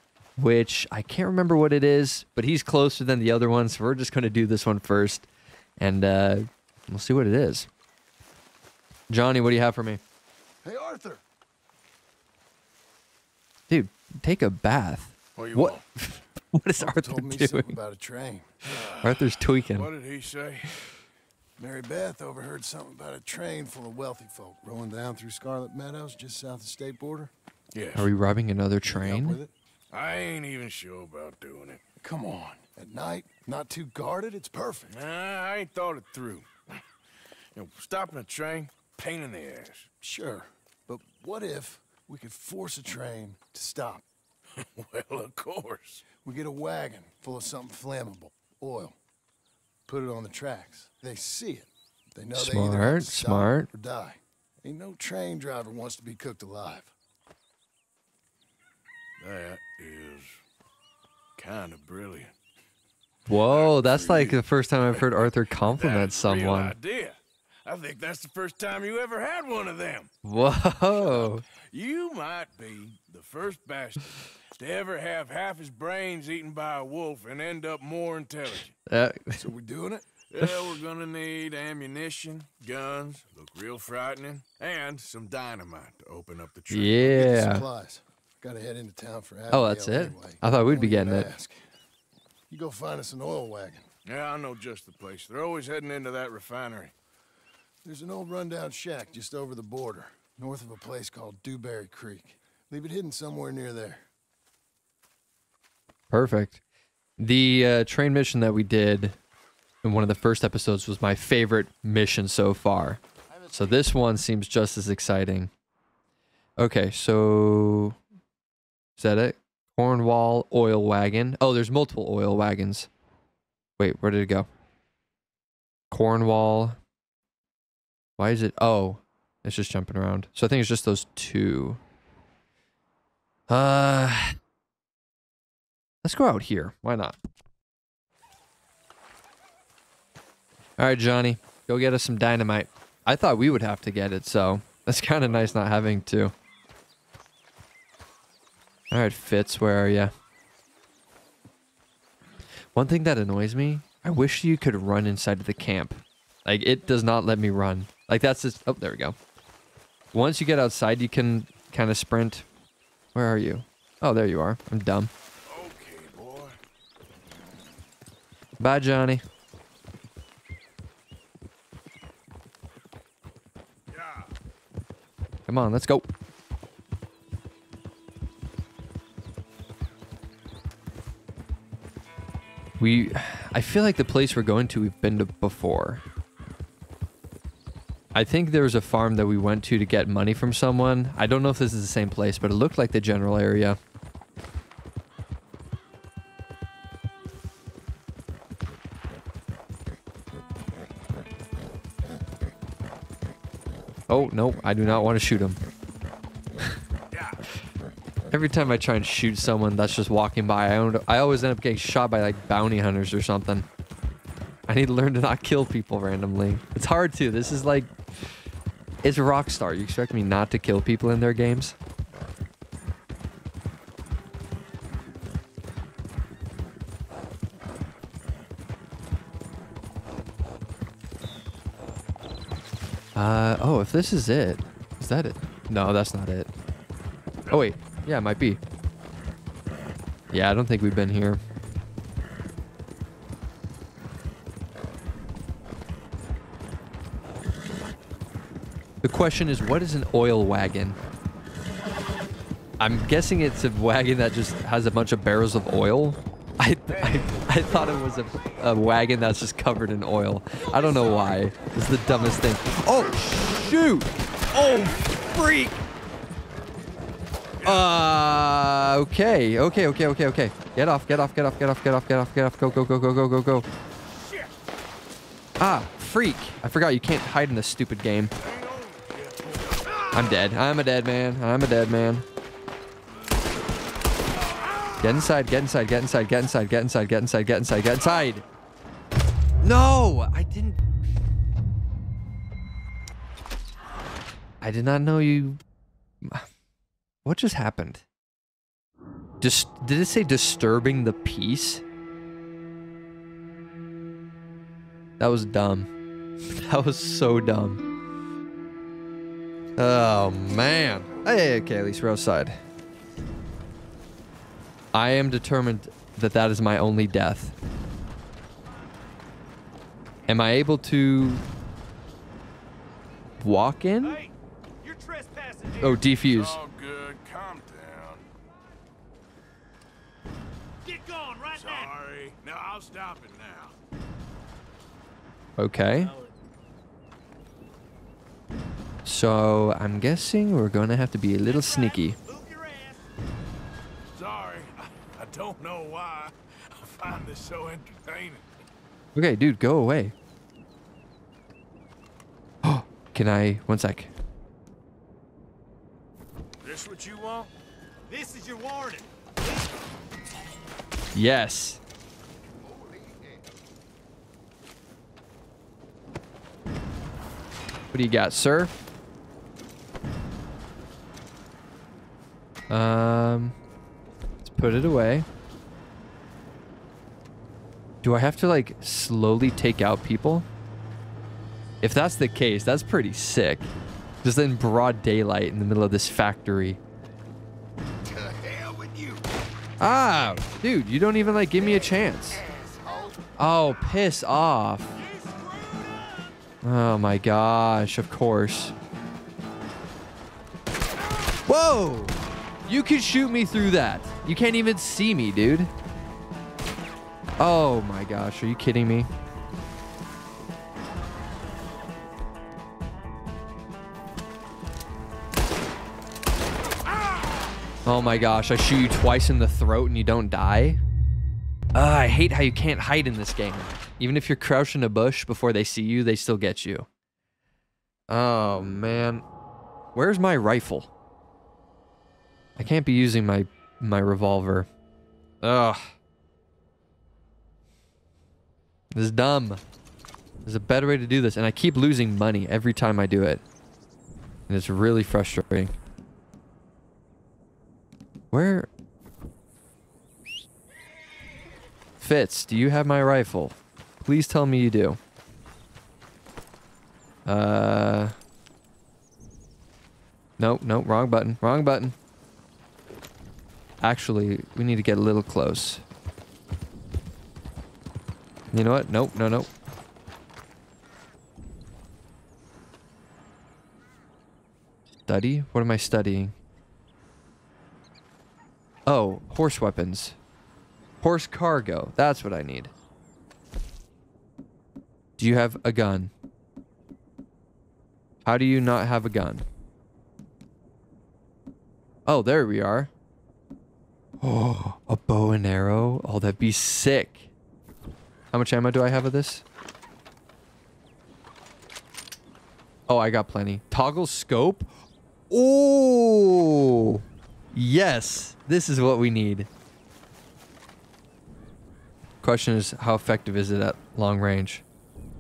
which I can't remember what it is, but he's closer than the other ones, so we're just going to do this one first, and uh, we'll see what it is. Johnny, what do you have for me? Hey, Arthur. Dude, take a bath. What you What? what is Arthur told me something doing? about a train. Arthur's tweaking. What did he say? Mary Beth overheard something about a train full of wealthy folk rolling down through Scarlett Meadows just south of the state border. Yes. Are we robbing another You help with train? I ain't even sure about doing it. Come on. At night, not too guarded, it's perfect. Nah, I ain't thought it through. You know, stopping a train, pain in the ass. Sure. But what if we could force a train to stop? well, of course. We get a wagon full of something flammable, oil. Put it on the tracks. They see it. They know they either have Smart, stop smart. or die. Ain't no train driver wants to be cooked alive. That is kind of brilliant. Whoa, that's like the first time I've heard Arthur compliment That's a real someone. idea. I think that's the first time you ever had one of them. Whoa. You might be the first bastard to ever have half his brains eaten by a wolf and end up more intelligent. Uh, So we're doing it? Yeah, we're gonna need ammunition, guns, look real frightening, and some dynamite to open up the train. Get the yeah. supplies. Gotta head into town for Oh, that's it? Anyway. I thought we'd be getting it. ask. You go find us an oil wagon. Yeah, I know just the place. They're always heading into that refinery. There's an old rundown shack just over the border, north of a place called Dewberry Creek. Leave it hidden somewhere near there. Perfect. The uh, train mission that we did in one of the first episodes was my favorite mission so far. So this one seems just as exciting. Okay, so is that it? Cornwall oil wagon. Oh, there's multiple oil wagons. Wait, where did it go? Cornwall. Why is it? Oh, it's just jumping around. So I think it's just those two. Uh, let's go out here. Why not? All right, Johnny, go get us some dynamite. I thought we would have to get it, so that's kind of nice not having to. All right, Fitz, where are you? One thing that annoys me, I wish you could run inside of the camp. Like, it does not let me run. Like, that's just... Oh, there we go. Once you get outside, you can kind of sprint. Where are you? Oh, there you are. I'm dumb. Okay, boy. Bye, Johnny. Yeah. Come on, let's go. We, I feel like the place we're going to, we've been to before. I think there was a farm that we went to to get money from someone. I don't know if this is the same place, but it looked like the general area. Oh, no, I do not want to shoot him. Every time I try and shoot someone that's just walking by, I, I always end up getting shot by like bounty hunters or something. I need to learn to not kill people randomly. It's hard to. This is like, it's Rockstar. You expect me not to kill people in their games? Uh, oh, if this is it, is that it? No, that's not it. Oh wait, yeah, it might be. Yeah, I don't think we've been here. Question is, what is an oil wagon? I'm guessing it's a wagon that just has a bunch of barrels of oil. I I, I thought it was a, a wagon that's just covered in oil. I don't know why. It's the dumbest thing. Oh, shoot! Oh, freak! Uh, okay, okay, okay, okay, okay. Get off, get off, get off, get off, get off, get off, get off. Go, go, go, go, go, go, go. Ah, freak. I forgot you can't hide in this stupid game. I'm dead. I'm a dead man. I'm a dead man. Get inside, get inside, get inside, get inside, get inside, get inside, get inside, get inside. No, I didn't. I did not know you. What just happened? Did it say disturbing the peace? That was dumb. That was so dumb. Oh man. Hey, okay, at least we're outside. I am determined that that is my only death. Am I able to walk in? Hey, you're trespassing. Oh, defuse. All good. Calm down. Get going right now. No, I'll stop it now. Okay. So I'm guessing we're gonna have to be a little sneaky. Move your ass. Sorry. I, I don't know why. I find this so entertaining. Okay, dude, go away. Oh, can I? One sec. This what you want? This is your warning. Yes. What do you got, sir? Um, let's put it away. Do I have to like slowly take out people? If that's the case, that's pretty sick. Just in broad daylight in the middle of this factory. Ah, dude, you don't even like give me a chance. Oh, piss off. Oh my gosh, of course. Whoa! You can shoot me through that. You can't even see me, dude. Oh my gosh, are you kidding me? Oh my gosh, I shoot you twice in the throat and you don't die? Uh, I hate how you can't hide in this game. Even if you're crouched in a bush before they see you, they still get you. Oh man. Where's my rifle? I can't be using my my revolver. Ugh. This is dumb. There's a better way to do this, and I keep losing money every time I do it. And it's really frustrating. Where? Fitz, do you have my rifle? Please tell me you do. Uh. Nope, nope, wrong button, wrong button. Actually, we need to get a little close. You know what? Nope, no, nope. Study? What am I studying? Oh, horse weapons. Horse cargo. That's what I need. Do you have a gun? How do you not have a gun? Oh, there we are. Oh, a bow and arrow. Oh, that'd be sick. How much ammo do I have of this? Oh, I got plenty. Toggle scope. Oh, yes. This is what we need. Question is, how effective is it at long range?